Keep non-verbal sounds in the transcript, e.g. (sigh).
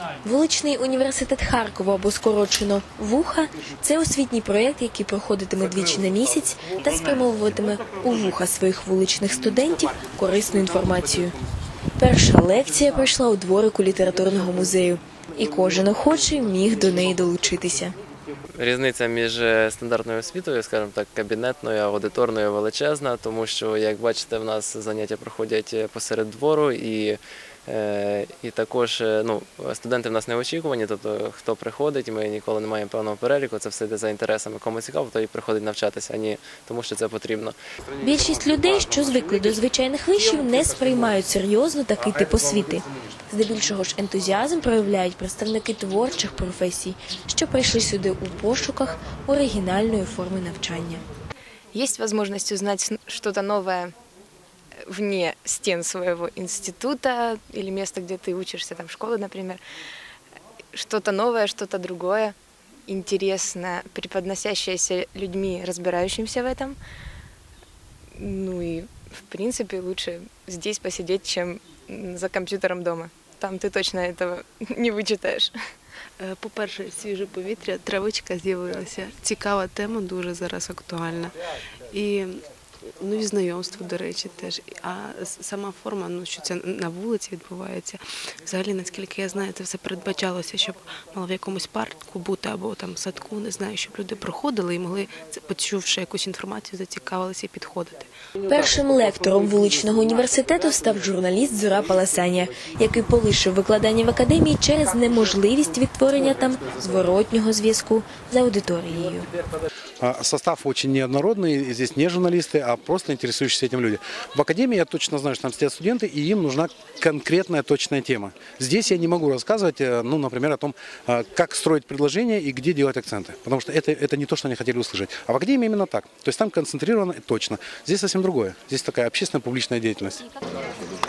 Вуличний університет Харкова або скорочено ВУХА це освітній проєкт, який проходитиме двічі на місяць та спрямовуватиме у вуха своїх вуличних студентів корисну інформацію. Перша лекція пройшла у дворику літературного музею, і кожен охочий міг до неї долучитися. Різниця між е, стандартною освітою, скажімо так, кабінетною, аудиторною величезна, тому що, як бачите, в нас заняття проходять е, посеред двору і. е, І також ну, студенти в нас не очікувані, тобто хто приходить, ми ніколи не маємо певного переліку, це все йде за інтересами. Кому цікаво, то і приходить навчатися, а ні тому, що це потрібно. Більшість людей, що звикли до звичайних вишів, не сприймають серйозно такий тип освіти. Здебільшого ж ентузіазм проявляють представники творчих професій, що прийшли сюди у пошуках оригінальної форми навчання. Возможность узнать с- что-то новое вне стен своего института или места, где ты учишься, там школы, например. Что-то новое, что-то другое, интересное, преподносящееся людьми, разбирающимся в этом. Ну и, в принципе, лучше здесь посидеть, чем за компьютером дома. Там ты точно этого (laughs) не вычитаешь. Е, По-перше, свіже повітря, травичка з'явилася. Цікава тема, дуже зараз актуальна. І ну, і знайомство, до речі, теж. А сама форма, ну що це на вулиці відбувається. Взагалі, наскільки я знаю, це все передбачалося, щоб мало в якомусь парку бути або там садку, не знаю, щоб люди проходили і могли, почувши якусь інформацію, зацікавилися і підходити. Першим лектором вуличного університету став журналіст Зура Паласаня, який полишив викладання в академії через неможливість відтворення там зворотнього зв'язку з аудиторією. А, состав очень неоднородный, здесь не журналисты, а просто интересующиеся этим люди. В академии я точно знаю, что там сидят студенты, и им нужна конкретная точная тема. Здесь я не могу рассказывать, э, ну, например, о том, э, как строить предложение и где делать акценты, потому что это, это не то, что они хотели услышать. А в академии именно так, то есть там концентрировано и точно. Здесь совсем другое, здесь такая общественная публичная деятельность.